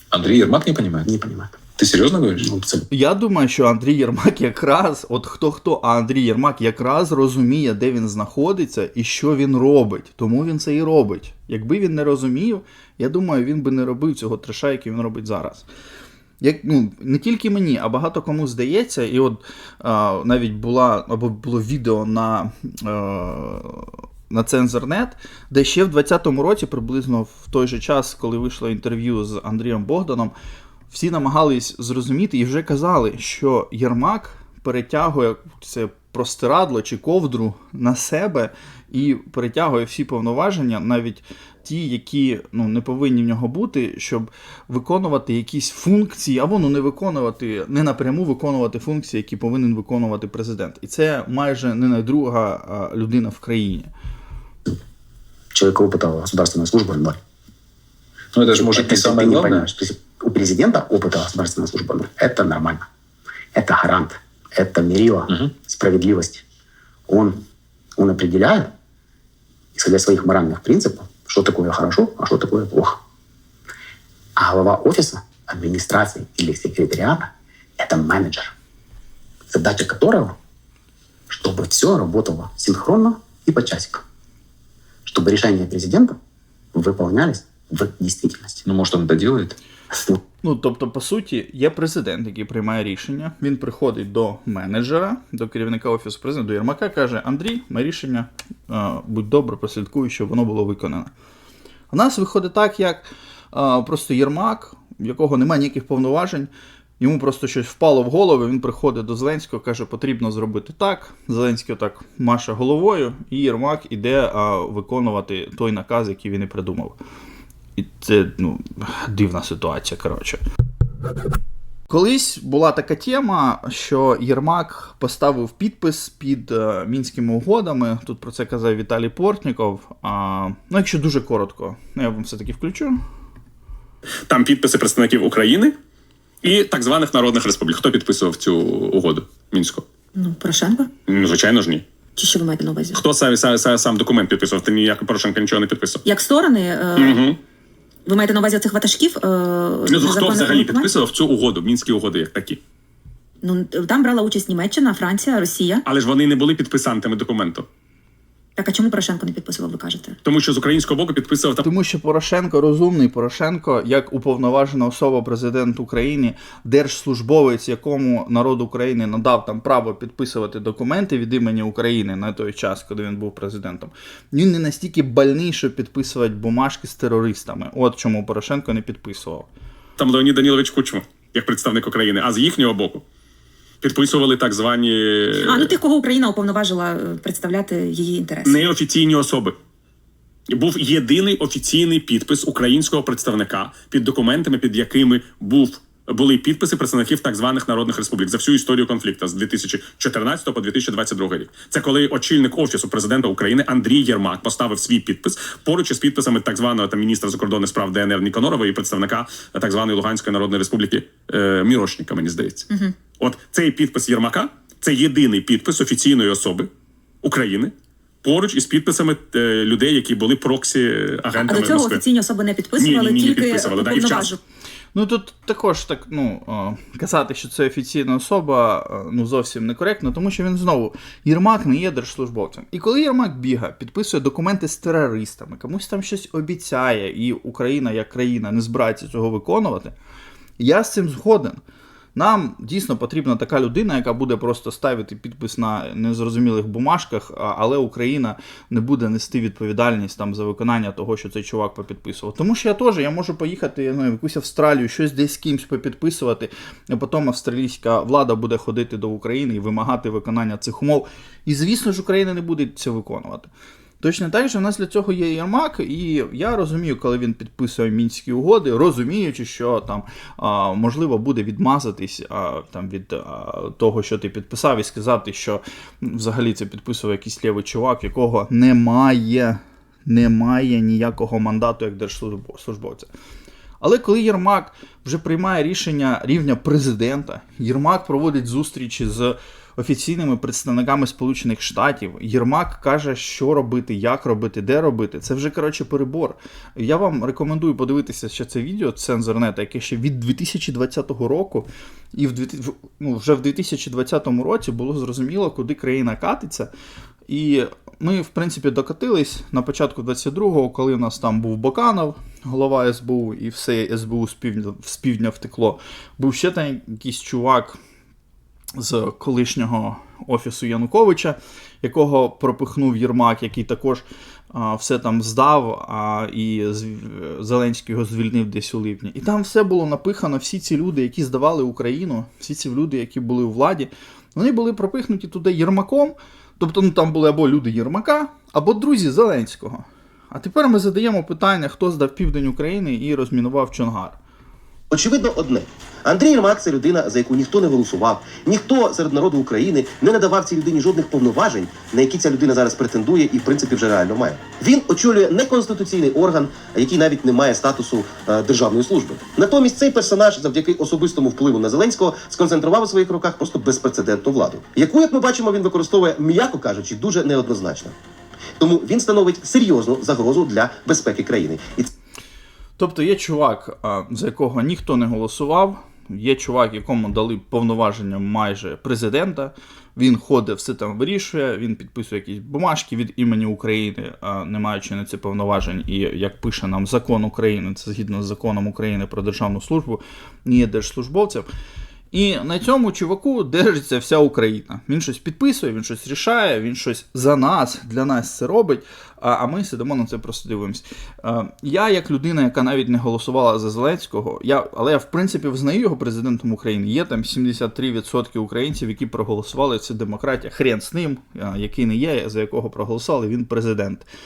Андрей Ермак не понимает? Не понимает. Ты серьезно говоришь? Ну. Я думаю, що Андрій Єрмак якраз, от хто хто, а Андрій Єрмак якраз розуміє, де він знаходиться і що він робить. Тому він це і робить. Якби він не розумів, я думаю, він би не робив цього треша, який він робить зараз. Як, ну, не тільки мені, а багато кому здається, і от а, навіть була або було відео на, е, на Цензорнет, де ще в 2020 році, приблизно в той же час, коли вийшло інтерв'ю з Андрієм Богданом, всі намагались зрозуміти і вже казали, що Єрмак перетягує це простирадло чи ковдру на себе і перетягує всі повноваження, навіть ті, які ну, не повинні в нього бути, щоб виконувати якісь функції, або ну не виконувати, не напряму виконувати функції, які повинен виконувати президент. І це майже не найдруга людина в країні. Человек кого пытал государственная служба, ноль. Ну, это же может это, не самое главное. Понимаешь, у президента опыта государственной службы ноль. Это нормально. Это гарант. Это мерило Мгм. справедливости. Он, он определяет, исходя из своих моральных принципов, что такое хорошо, а что такое плохо. А глава офиса, администрации или секретариата – это менеджер, задача которого, чтобы все работало синхронно и по часикам. Чтобы решения президента выполнялись в действительности. Ну, может, он это делает? Ну, тобто, по суті, є президент, який приймає рішення. Він приходить до менеджера, до керівника офісу президента, до Єрмака, каже: Андрій, моє рішення, е, будь добре, прослідкуй, щоб воно було виконано. У нас виходить так, як е, просто Єрмак, в якого немає ніяких повноважень, Йому просто щось впало в голову. Він приходить до Зеленського, каже, потрібно зробити так. Зеленський отак маше головою, і Єрмак іде а, виконувати той наказ, який він і придумав. І це ну, дивна ситуація, коротше. Колись була така тема, що Єрмак поставив підпис під е, мінськими угодами. Тут про це казав Віталій Портніков. А, ну, якщо дуже коротко, ну, я вам все-таки включу. Там підписи представників України і так званих народних республік. Хто підписував цю угоду мінську? Ну, Порошенко? Ну, звичайно ж ні. Чи що ви маєте на увазі? Хто сам, сам, сам, сам документ підписував? Ти ніяк Порошенко нічого не підписував. Як сторони, е, Угу. Ви маєте на увазі цих ватажків? Е, Ну, хто взагалі угодувань? підписував цю угоду, мінські угоди, як такі? Ну, там брала участь Німеччина, Франція, Росія. Але ж вони не були підписантами документу. Так, а чому Порошенко не підписував, ви кажете? Тому що з українського боку підписував там Тому що Порошенко розумний Порошенко, як уповноважена особа президент України, держслужбовець, якому народ України надав там право підписувати документи від імені України на той час, коли він був президентом. Він не настільки больний, щоб підписувати бумажки з терористами. От чому Порошенко не підписував. там Леонід Данілович Кучма, як представник України, а з їхнього боку підписували так звані А, ну тих, кого Україна уповноважила е, представляти її інтереси. неофіційні особи. Був єдиний офіційний підпис українського представника під документами, під якими був. Були підписи представників так званих народних республік за всю історію конфлікту з 2014 по 2022 рік. Це коли очільник офісу президента України Андрій Єрмак поставив свій підпис поруч із підписами так званого там міністра закордонних справ ДНР Ніконорова і представника так званої Луганської народної республіки е, Мірошника. Мені здається, от цей підпис Єрмака це єдиний підпис офіційної особи України. Поруч із підписами е, людей, які були проксі А до цього Москви. офіційні особи не підписували, Ні, ні, ні, не тільки підписували, да, і в час. Ну тут також так, ну казати, що це офіційна особа, ну зовсім некоректно, тому що він знову Єрмак не є держслужбовцем. І коли Єрмак бігає, підписує документи з терористами, комусь там щось обіцяє, і Україна як країна не збирається цього виконувати, я з цим згоден. Нам дійсно потрібна така людина, яка буде просто ставити підпис на незрозумілих бумажках, але Україна не буде нести відповідальність там за виконання того, що цей чувак попідписував. Тому що я теж я можу поїхати знаю, в якусь Австралію, щось десь з кимсь попідписувати, а потім австралійська влада буде ходити до України і вимагати виконання цих умов. І звісно ж, Україна не буде це виконувати. Точно так же в нас для цього є Єрмак, і я розумію, коли він підписує мінські угоди, розуміючи, що там можливо буде відмазатись там від того, що ти підписав, і сказати, що взагалі це підписував якийсь лівий чувак, якого немає, немає ніякого мандату як держслужбовця. Але коли Єрмак вже приймає рішення рівня президента, Єрмак проводить зустрічі з офіційними представниками Сполучених Штатів, Єрмак каже, що робити, як робити, де робити. Це вже коротше перебор. Я вам рекомендую подивитися ще це відео цензорнета, яке ще від 2020 року, і в ну, вже в 2020 році було зрозуміло, куди країна катиться. І ми, в принципі, докатились на початку 22-го, коли у нас там був Боканов, голова СБУ, і все СБУ з півдня, з півдня втекло. Був ще там якийсь чувак з колишнього офісу Януковича, якого пропихнув Єрмак, який також а, все там здав, а, і Зеленський його звільнив десь у липні. І там все було напихано, всі ці люди, які здавали Україну, всі ці люди, які були у владі, вони були пропихнуті туди Єрмаком. Тобто ну, там були або люди Єрмака, або друзі Зеленського. А тепер ми задаємо питання, хто здав південь України і розмінував Чонгар. Очевидно, одне. Андрій Єрмак це людина, за яку ніхто не голосував, ніхто серед народу України не надавав цій людині жодних повноважень, на які ця людина зараз претендує і в принципі вже реально має. Він очолює неконституційний орган, який навіть не має статусу е, державної служби. Натомість цей персонаж, завдяки особистому впливу на Зеленського, сконцентрував у своїх руках просто безпрецедентну владу, яку, як ми бачимо, він використовує, м'яко кажучи, дуже неоднозначно. Тому він становить серйозну загрозу для безпеки країни. І Тобто є чувак, за якого ніхто не голосував, є чувак, якому дали повноваження майже президента. Він ходить, все там вирішує, він підписує якісь бумажки від імені України, не маючи на це повноважень. І як пише нам закон України, це згідно з законом України про державну службу, не є держслужбовцем. І на цьому чуваку держиться вся Україна. Він щось підписує, він щось рішає, він щось за нас, для нас це робить. А, ми сидимо на це просто дивимося. Е, я, як людина, яка навіть не голосувала за Зеленського, я, але я в принципі визнаю його президентом України. Є там 73% українців, які проголосували. Це демократія. Хрен з ним, який не є, за якого проголосували, він президент.